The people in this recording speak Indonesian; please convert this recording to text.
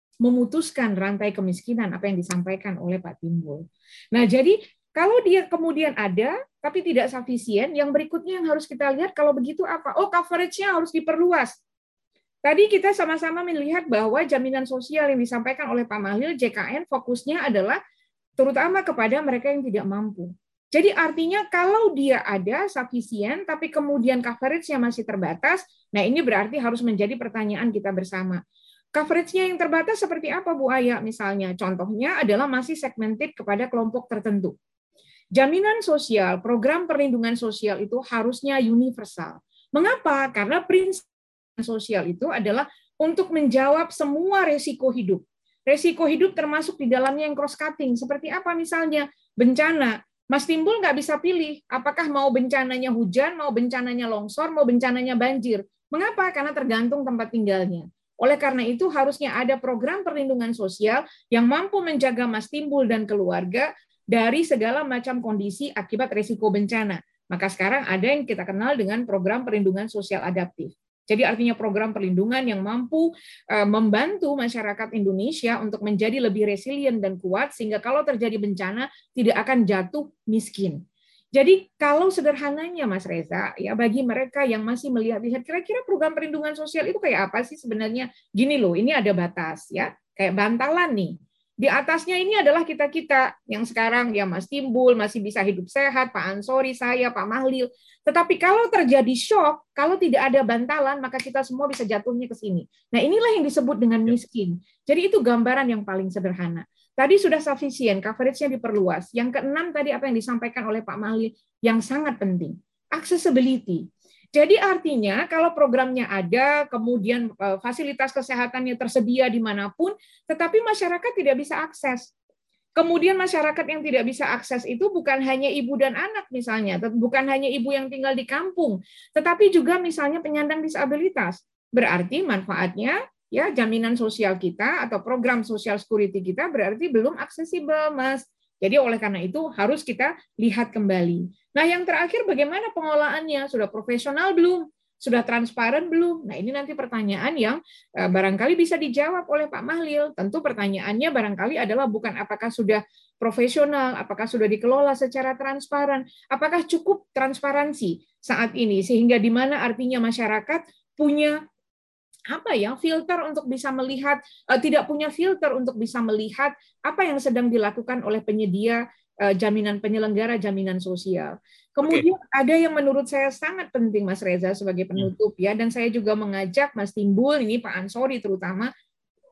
Memutuskan rantai kemiskinan, apa yang disampaikan oleh Pak Timbul. Nah, jadi kalau dia kemudian ada, tapi tidak sufisien, yang berikutnya yang harus kita lihat, kalau begitu apa? Oh, coverage-nya harus diperluas. Tadi kita sama-sama melihat bahwa jaminan sosial yang disampaikan oleh Pak Mahlil, JKN, fokusnya adalah terutama kepada mereka yang tidak mampu. Jadi artinya kalau dia ada sufisien tapi kemudian coverage-nya masih terbatas, nah ini berarti harus menjadi pertanyaan kita bersama. Coverage-nya yang terbatas seperti apa Bu Aya misalnya? Contohnya adalah masih segmented kepada kelompok tertentu. Jaminan sosial, program perlindungan sosial itu harusnya universal. Mengapa? Karena prinsip sosial itu adalah untuk menjawab semua resiko hidup. Resiko hidup termasuk di dalamnya yang cross cutting. Seperti apa misalnya? Bencana. Mas Timbul nggak bisa pilih apakah mau bencananya hujan, mau bencananya longsor, mau bencananya banjir. Mengapa? Karena tergantung tempat tinggalnya. Oleh karena itu harusnya ada program perlindungan sosial yang mampu menjaga Mas Timbul dan keluarga dari segala macam kondisi akibat resiko bencana. Maka sekarang ada yang kita kenal dengan program perlindungan sosial adaptif. Jadi artinya program perlindungan yang mampu eh, membantu masyarakat Indonesia untuk menjadi lebih resilient dan kuat sehingga kalau terjadi bencana tidak akan jatuh miskin. Jadi kalau sederhananya Mas Reza, ya bagi mereka yang masih melihat-lihat kira-kira program perlindungan sosial itu kayak apa sih sebenarnya? Gini loh, ini ada batas ya, kayak bantalan nih. Di atasnya ini adalah kita-kita yang sekarang ya Mas Timbul masih bisa hidup sehat, Pak Ansori, saya, Pak Mahlil. Tetapi kalau terjadi shock, kalau tidak ada bantalan, maka kita semua bisa jatuhnya ke sini. Nah inilah yang disebut dengan ya. miskin. Jadi itu gambaran yang paling sederhana. Tadi sudah sufficient, coverage-nya diperluas. Yang keenam tadi apa yang disampaikan oleh Pak Mahli yang sangat penting, accessibility. Jadi artinya kalau programnya ada, kemudian eh, fasilitas kesehatannya tersedia di mana pun, tetapi masyarakat tidak bisa akses. Kemudian masyarakat yang tidak bisa akses itu bukan hanya ibu dan anak misalnya, bukan hanya ibu yang tinggal di kampung, tetapi juga misalnya penyandang disabilitas. Berarti manfaatnya ya jaminan sosial kita atau program social security kita berarti belum aksesibel, Mas. Jadi oleh karena itu harus kita lihat kembali. Nah, yang terakhir bagaimana pengolahannya? Sudah profesional belum? Sudah transparan belum? Nah, ini nanti pertanyaan yang eh, barangkali bisa dijawab oleh Pak Mahlil. Tentu pertanyaannya barangkali adalah bukan apakah sudah profesional, apakah sudah dikelola secara transparan, apakah cukup transparansi saat ini sehingga di mana artinya masyarakat punya apa ya filter untuk bisa melihat uh, tidak punya filter untuk bisa melihat apa yang sedang dilakukan oleh penyedia jaminan penyelenggara jaminan sosial. Kemudian okay. ada yang menurut saya sangat penting Mas Reza sebagai hmm. penutup ya dan saya juga mengajak Mas Timbul ini Pak Ansori terutama